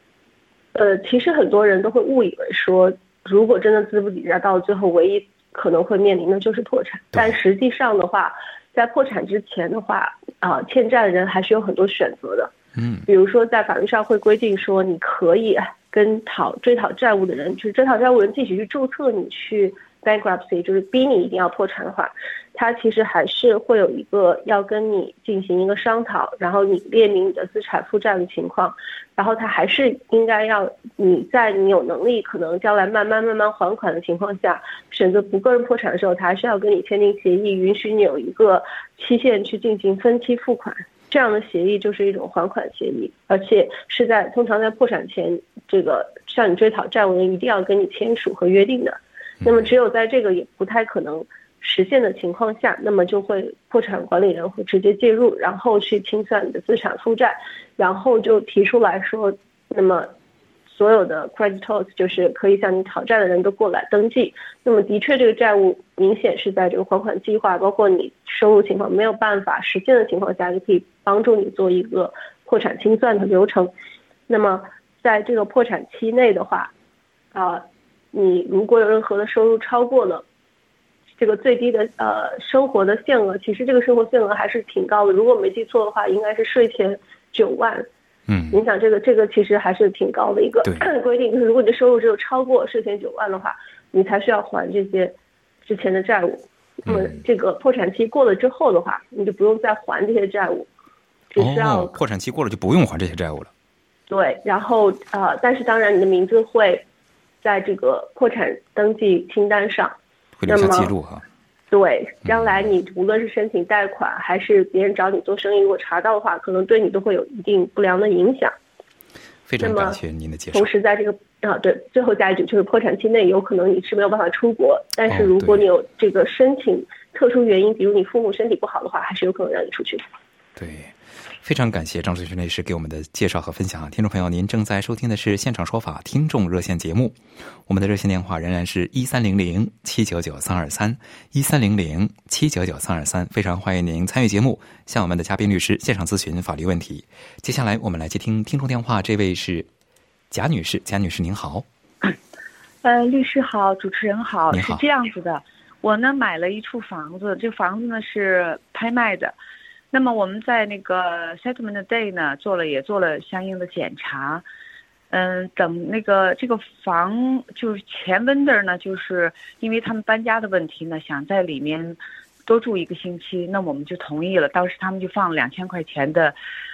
呃，其实很多人都会误以为说，如果真的资不抵债，到最后唯一可能会面临的就是破产。但实际上的话，在破产之前的话，啊，欠债的人还是有很多选择的。嗯，比如说在法律上会规定说，你可以跟讨追讨债务的人，就是追讨债务人自己去注册你去 bankruptcy，就是逼你一定要破产的话。他其实还是会有一个要跟你进行一个商讨，然后你列明你的资产负债的情况，然后他还是应该要你在你有能力，可能将来慢慢慢慢还款的情况下，选择不个人破产的时候，他还是要跟你签订协议，允许你有一个期限去进行分期付款。这样的协议就是一种还款协议，而且是在通常在破产前，这个向你追讨债务人一定要跟你签署和约定的。那么只有在这个也不太可能。实现的情况下，那么就会破产管理人会直接介入，然后去清算你的资产负债，然后就提出来说，那么所有的 creditors 就是可以向你讨债的人都过来登记。那么的确，这个债务明显是在这个还款计划，包括你收入情况没有办法实现的情况下，就可以帮助你做一个破产清算的流程。那么在这个破产期内的话，啊，你如果有任何的收入超过了。这个最低的呃生活的限额，其实这个生活限额还是挺高的。如果没记错的话，应该是税前九万。嗯，你想这个这个其实还是挺高的一个 规定，就是如果你的收入只有超过税前九万的话，你才需要还这些之前的债务。那么这个破产期过了之后的话，你就不用再还这些债务，只需要破产期过了就不用还这些债务了。对，然后呃，但是当然你的名字会在这个破产登记清单上。会留下记录哈，对，将来你无论是申请贷款，还是别人找你做生意，如果查到的话，可能对你都会有一定不良的影响。非常感谢您的介绍。同时，在这个啊，对，最后加一句，就是破产期内有可能你是没有办法出国，但是如果你有这个申请特殊原因，比如你父母身体不好的话，还是有可能让你出去。对。非常感谢张志军律师给我们的介绍和分享。听众朋友，您正在收听的是《现场说法》听众热线节目，我们的热线电话仍然是一三零零七九九三二三一三零零七九九三二三。非常欢迎您参与节目，向我们的嘉宾律师现场咨询法律问题。接下来我们来接听听众电话，这位是贾女士，贾女士您好。呃，律师好，主持人好，是这样子的，我呢买了一处房子，这房子呢是拍卖的。那么我们在那个 settlement day 呢，做了也做了相应的检查，嗯，等那个这个房就是前 vendor 呢，就是因为他们搬家的问题呢，想在里面多住一个星期，那我们就同意了。当时他们就放了两千块钱的，